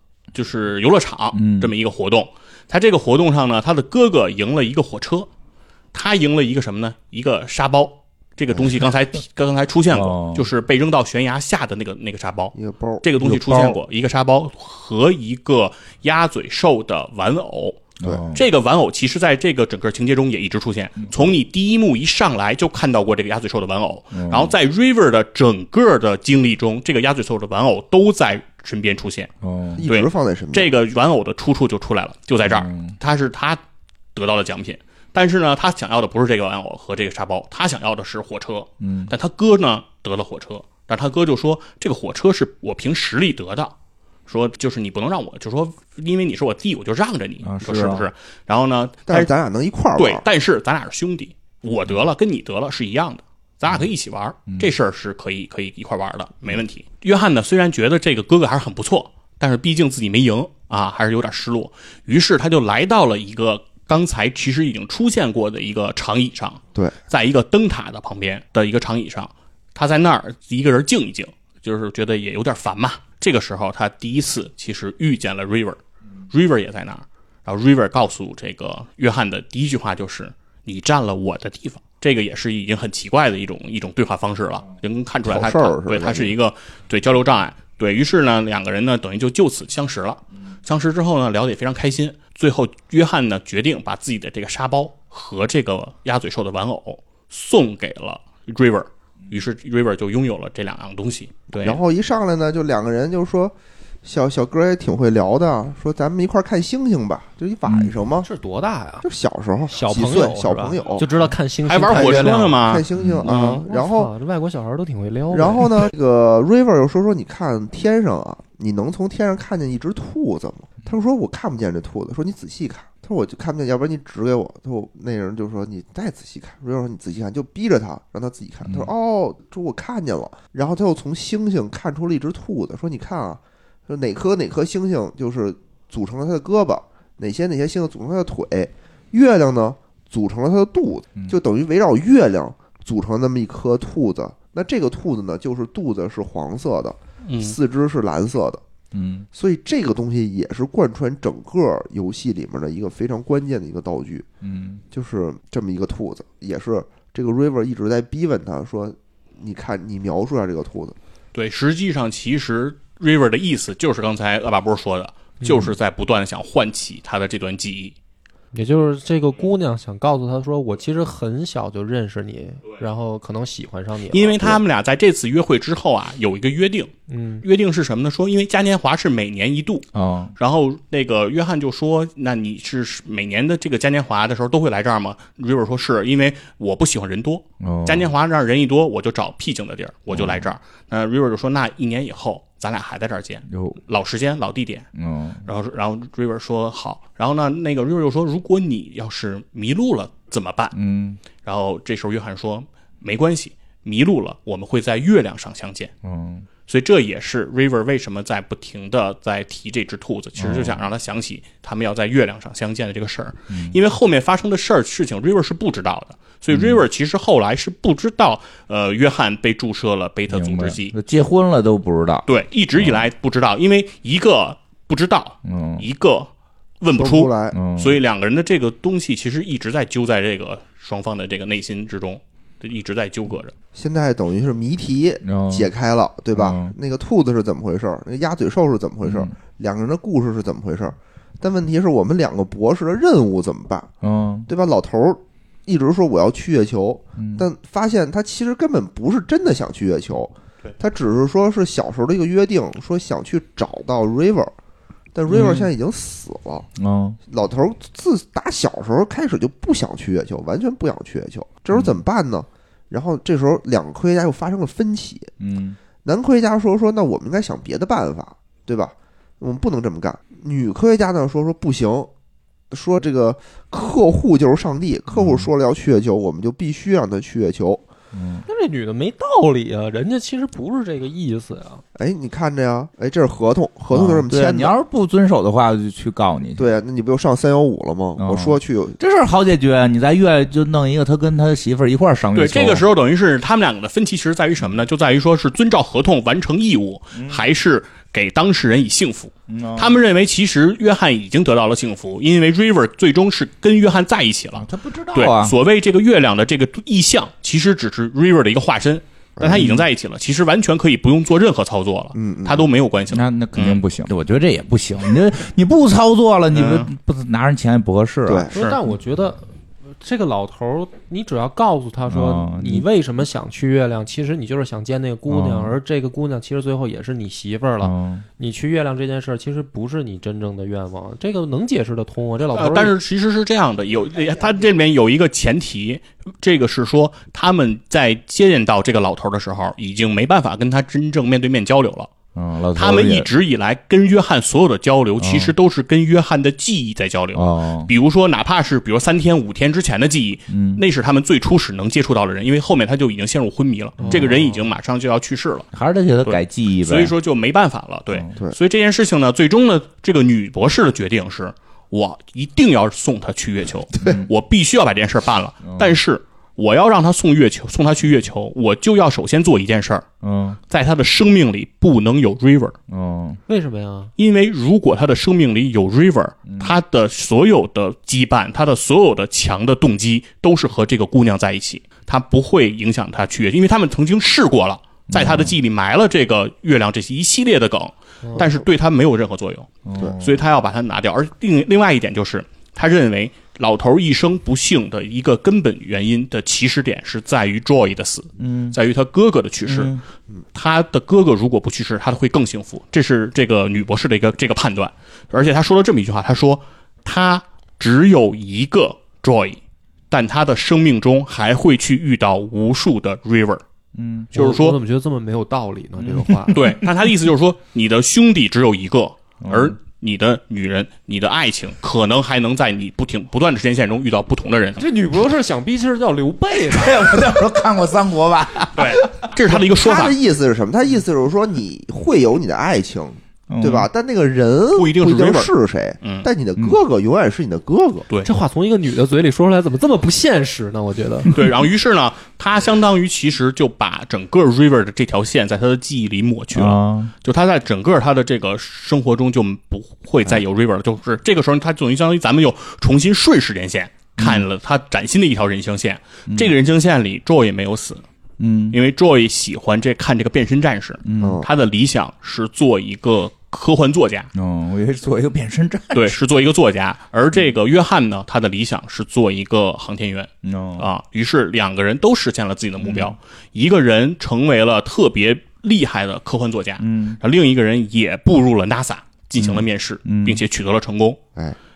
就是游乐场嗯这么一个活动。在这个活动上呢，他的哥哥赢了一个火车，他赢了一个什么呢？一个沙包。这个东西刚才刚才出现哦过，就是被扔到悬崖下的那个那个沙包。一个包，这个东西出现过，一个沙包和一个鸭嘴兽的玩偶。对这个玩偶其实在这个整个情节中也一直出现，嗯从你第一幕一上来就看到过这个鸭嘴兽的玩偶，嗯然后在 River 的整个的经历中，这个鸭嘴兽的玩偶都在身边出现，哦，一对直放在身边。这个玩偶的出处就出来了，就在这嗯儿，他是他得到了奖品。但是呢，他想要的不是这个玩偶和这个沙包，他想要的是火车。嗯，但他哥呢得了火车，但他哥就说这个火车是我凭实力得的，说就是你不能让我，就说因为你是我弟，我就让着你，啊你说是是啊不是？然后呢，但但是咱俩能一块儿对玩，，但是咱俩是兄弟，我得了跟你得了是一样的，咱俩可以一起玩儿，嗯这事儿是可以可以一块儿玩儿的，没问题。约翰呢，虽然觉得这个哥哥还是很不错，但是毕竟自己没赢啊，还是有点失落。于是他就来到了一个刚才其实已经出现过的一个长椅上，对，在一个灯塔的旁边的一个长椅上，他在那儿一个人静一静，就是觉得也有点烦嘛。这个时候，他第一次其实遇见了 River，River 也在那儿。然后 River 告诉这个约翰的第一句话就是：“你占了我的地方。”这个也是已经很奇怪的一种一种对话方式了，就能看出来他挑事儿他是吧对他是一个对交流障碍。对于是呢，两个人呢等于就就此相识了。相识之后呢，聊得也非常开心。最后，约翰呢决定把自己的这个沙包和这个鸭嘴兽的玩偶送给了 River，于是 River 就拥有了这两样东西。对，然后一上来呢，就两个人就说。小小哥也挺会聊的，说咱们一块儿看星星吧，就一晚上嗯嘛，这是多大呀？就小时候，小几朋岁友，小朋友就知道看星星，还玩火车呢呢？吗看？星星啊嗯。然后，哇这外国小孩都挺会撩的。然后呢，这个 River 又说说，你看天上啊，你能从天上看见一只兔子吗？他说我看不见这兔子，说你仔细看。他说我就看不见，要不然你指给我。他说那人就说你再仔细看。River 说你仔细看，就逼着他让他自己看。他说哦，说我看见了。然后他又从星星看出了一只兔子，说你看啊，说哪颗哪颗星星就是组成了他的胳膊，哪些哪些星星组成了他的腿，月亮呢组成了他的肚子嗯，就等于围绕月亮组成那么一颗兔子。那这个兔子呢，就是肚子是黄色的，嗯，四肢是蓝色的，嗯所以这个东西也是贯穿整个游戏里面的一个非常关键的一个道具，嗯就是这么一个兔子，也是这个 River 一直在逼问他说：“你看，你描述一下这个兔子。对，实际上其实 River 的意思就是刚才恶霸波说的，就是在不断地想唤起他的这段记忆。也就是这个姑娘想告诉他说，我其实很小就认识你，然后可能喜欢上你了，因为他们俩在这次约会之后啊，有一个约定，嗯，约定是什么呢？说因为嘉年华是每年一度，哦，然后那个约翰就说：“那你是每年的这个嘉年华的时候都会来这儿吗？”River 说是：“因为我不喜欢人多，哦嘉年华这儿人一多，我就找僻静的地儿，我就来这儿。那 River 就说：“那一年以后，咱俩还在这儿见，有，老时间老地点。”嗯然后，然后 River 说好，然后呢，那个 River 又说，如果你要是迷路了怎么办？嗯然后这时候约翰说，没关系，迷路了我们会在月亮上相见。嗯所以这也是 River 为什么在不停的在提这只兔子，其实就想让他想起他们要在月亮上相见的这个事儿，嗯因为后面发生的事儿事情 River 是不知道的，所以 River 其实后来是不知道，呃，约翰被注射了贝塔阻明白织剂，结婚了都不知道，对，一直以来不知道，因为一个不知道，嗯一个问”不说不出出，来，嗯，所以两个人的这个东西其实一直在揪在这个双方的这个内心之中，就一直在纠葛着。现在等于是谜题嗯解开了，对吧？嗯那个兔子是怎么回事儿？那个鸭嘴兽是怎么回事儿？嗯两个人的故事是怎么回事儿？但问题是我们两个博士的任务怎么办，嗯对吧？老头儿一直说我要去月球，嗯但发现他其实根本不是真的想去月球对，他只是说是小时候的一个约定，说想去找到 River，但 River 现在已经死了。嗯老头儿自打小时候开始就不想去月球，完全不想去月球。这时候怎么办呢？然后这时候两个科学家又发生了分歧。嗯男科学家说说，那我们应该想别的办法，对吧？我们不能这么干。女科学家呢说说不行，说这个客户就是上帝，客户说了要去月球，我们就必须让他去月球。嗯，那这女的没道理啊，人家其实不是这个意思啊。哎，你看着呀，哎，这是合同，合同就这么哦啊对签你的。要是不遵守的话，我就去告你。对，啊那你不就上三幺五了吗？哦嗯我说去有这事儿好解决，你在月就弄一个他跟他媳妇儿一块儿上月对，球这个时候等于是他们两个的分歧，其实在于什么呢？就在于说是遵照合同完成义务，还是给当事人以幸福。嗯他们认为，其实约翰已经得到了幸福，因为 River 最终是跟约翰在一起了。他不知道对，啊，所谓这个月亮的这个意象，其实只是 River 的一个化身，但他已经在一起了，其实完全可以不用做任何操作了，嗯嗯他都没有关系了。那那肯定不行。我觉得这也不行，你这你不操作了，你嗯不不拿人钱也不合适啊。对，不是，但我觉得呃这个老头儿，你只要告诉他说啊嗯你为什么想去月亮，其实你就是想见那个姑娘，啊嗯而这个姑娘其实最后也是你媳妇儿了。嗯你去月亮这件事儿其实不是你真正的愿望，这个能解释得通啊。哦这老头呃儿，，但是其实是这样的，有哎他这里面有一个前提，这个是说他们在接见到这个老头的时候，已经没办法跟他真正面对面交流了。嗯，老头儿他们也一直以来跟约翰所有的交流，其实都是跟约翰的记忆在交流。哦，比如说，哪怕是比如三天五天之前的记忆，嗯那是他们最初始能接触到的人，因为后面他就已经陷入昏迷了，哦这个人已经马上就要去世了，还是得给他改记忆呗。所以说就没办法了。对，对所以这件事情呢，最终呢，这个女博士的决定是我一定要送她去月球，我必须要把这件事办了，但是我要让她送月球，送她去月球，我就要首先做一件事儿，嗯在她的生命里不能有 River。嗯为什么呀？因为如果他的生命里有 River，他的所有的羁绊，他的所有的强的动机都是和这个姑娘在一起，他不会影响他去月，因为他们曾经试过了，在他的记忆里埋了这个月亮这些一系列的梗，但是对他没有任何作用，哦对所以他要把它拿掉。而另另外一点就是，他认为老头一生不幸的一个根本原因的起始点是在于 Joy 的死，嗯，在于他哥哥的去世。他的哥哥如果不去世，他会更幸福。这是这个女博士的一个这个判断。而且他说了这么一句话，他说他只有一个 Joy，但他的生命中还会去遇到无数的 River。嗯，就我是我说嗯怎，么觉得这么没有道理呢？这个话，对，那他的意思就是说，你的兄弟只有一个，嗯而。你的女人，你的爱情，可能还能在你不停不断的时间线中遇到不同的人。 这女博士想必是叫刘备吧？哎，我 那时候看过《三国》吧？对，这是他的一个说他法嗯的，意思是什么？他意思就是说你会有你的爱情，嗯对吧？？但那个人不一定是是 River 谁嗯，但你的哥哥永远是你的哥哥。对这话从一个女的嘴里说出来，怎么这么不现实呢？我觉得，对，然后于是呢，他相当于其实就把整个 River 的这条线在他的记忆里抹去了，啊，就他在整个他的这个生活中就不会嗯再有 River，了、就是这个时候他等于相当于咱们又重新顺时间线看了他崭新的一条人生线，这个人生线里 Joy 也没有死，嗯因为 Joy 喜欢这看这个变身战士，嗯，他的理想是做一个科幻作家。嗯，我以为是做一个变身站。对，是做一个作家，而这个约翰呢，他的理想是做一个航天员。嗯啊，于是两个人都实现了自己的目标，一个人成为了特别厉害的科幻作家，嗯，然后另一个人也步入了 NASA 进行了面试，嗯并且取得了成功。哎，